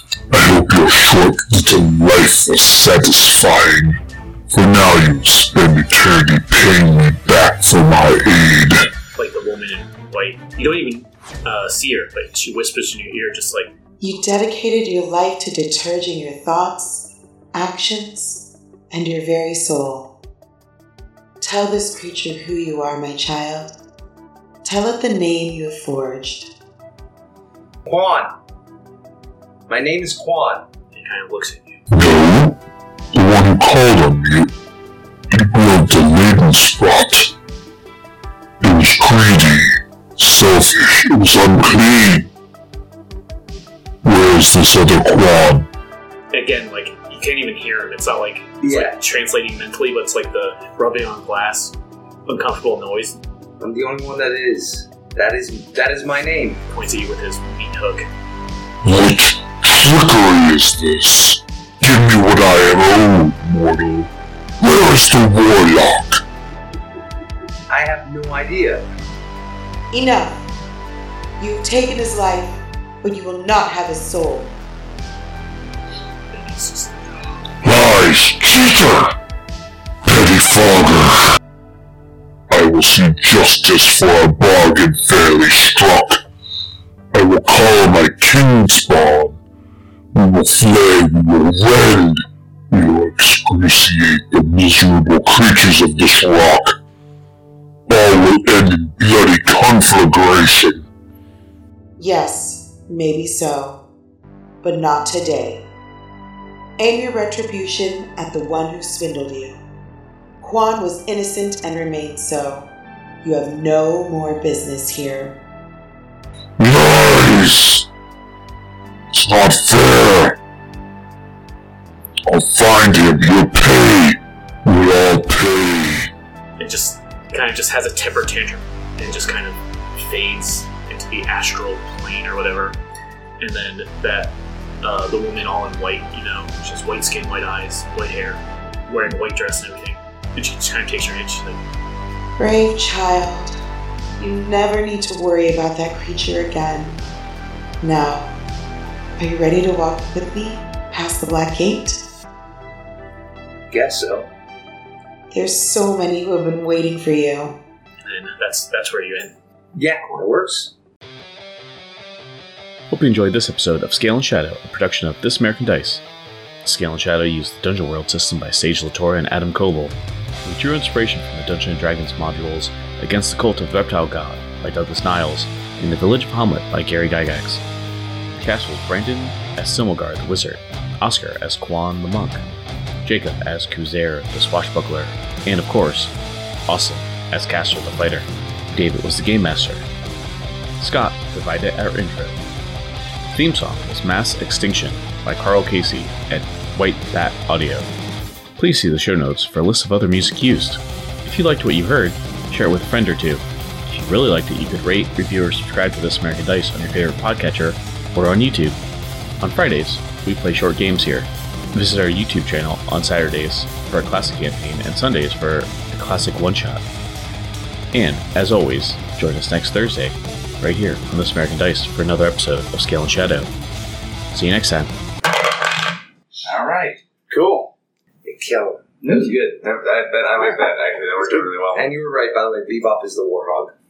I hope your short little life was satisfying, for now you spend eternity paying me back for my aid. like the woman in white. You don't even uh, see her, but she whispers in your ear, just like. You dedicated your life to deterging your thoughts, actions, and your very soul. Tell this creature who you are, my child. Tell it the name you have forged. Quan. My name is Quan. and kind of looks at you. No, the one who called on you, you built the laden spot. It was greedy, selfish, it was unclean. Where is this other Quan? Again, like you can't even hear him. It's not like it's Yeah. like translating mentally, but it's like the rubbing on glass, uncomfortable noise. I'm the only one that is. That is that is my name. Points at you with his meat hook. What trickery is this? Give me what I am owed, mortal. Where is the warlock? I have no idea. Enough! You've taken his life, but you will not have his soul. And he's just, Lies, cheater! Pettifogger! I will see justice for a bargain fairly struck. I will call my kinsman. We will flay, we will rend, we will excruciate the miserable creatures of this rock. All will end in bloody conflagration. Yes, maybe so, but not today. Aim your retribution at the one who swindled you. Quan was innocent and remained so. You have no more business here. Lies! It's not fair! I'll find him, you'll pay! We'll all pay! and just kind of just has a temper tantrum and just kind of fades into the astral plane or whatever. And then that uh, the woman all in white, you know, she has white skin, white eyes, white hair, wearing a white dress and everything. And she just kind of takes her hand. She's like, Brave child, you never need to worry about that creature again. Now, are you ready to walk with me past the Black Gate? Guess so. There's so many who have been waiting for you. and then that's that's where you end. Yeah, it works. Hope you enjoyed this episode of Scale and Shadow, a production of This American Dice. Scale and Shadow used the Dungeon World system by Sage Latour and Adam Coble. We drew inspiration from the Dungeon and Dragons modules Against the Cult of the Reptile God by Douglas Niles and The Village of Hamlet by Gary Gygax. The cast was Brandon as Similgar the Wizard, Oscar as Quan the Monk, Jacob as Kuzair the Swashbuckler, and of course, Austin as Castle the Fighter. David was the Game Master. Scott provided our intro. Theme song was Mass Extinction by Carl Casey at White Bat Audio. Please see the show notes for a list of other music used. If you liked what you heard, share it with a friend or two. If you really liked it, you could rate, review, or subscribe to This American Dice on your favorite podcatcher or on YouTube. On Fridays, we play short games here. Visit our YouTube channel on Saturdays for a classic campaign and Sundays for a classic one shot. And, as always, join us next Thursday, right here on This American Dice, for another episode of Scale and Shadow. See you next time. All right. Cool. It killed. That was good. I, I, bet- I like that, actually. That worked out really well. And you were right, by the way. Bebop is the warhog.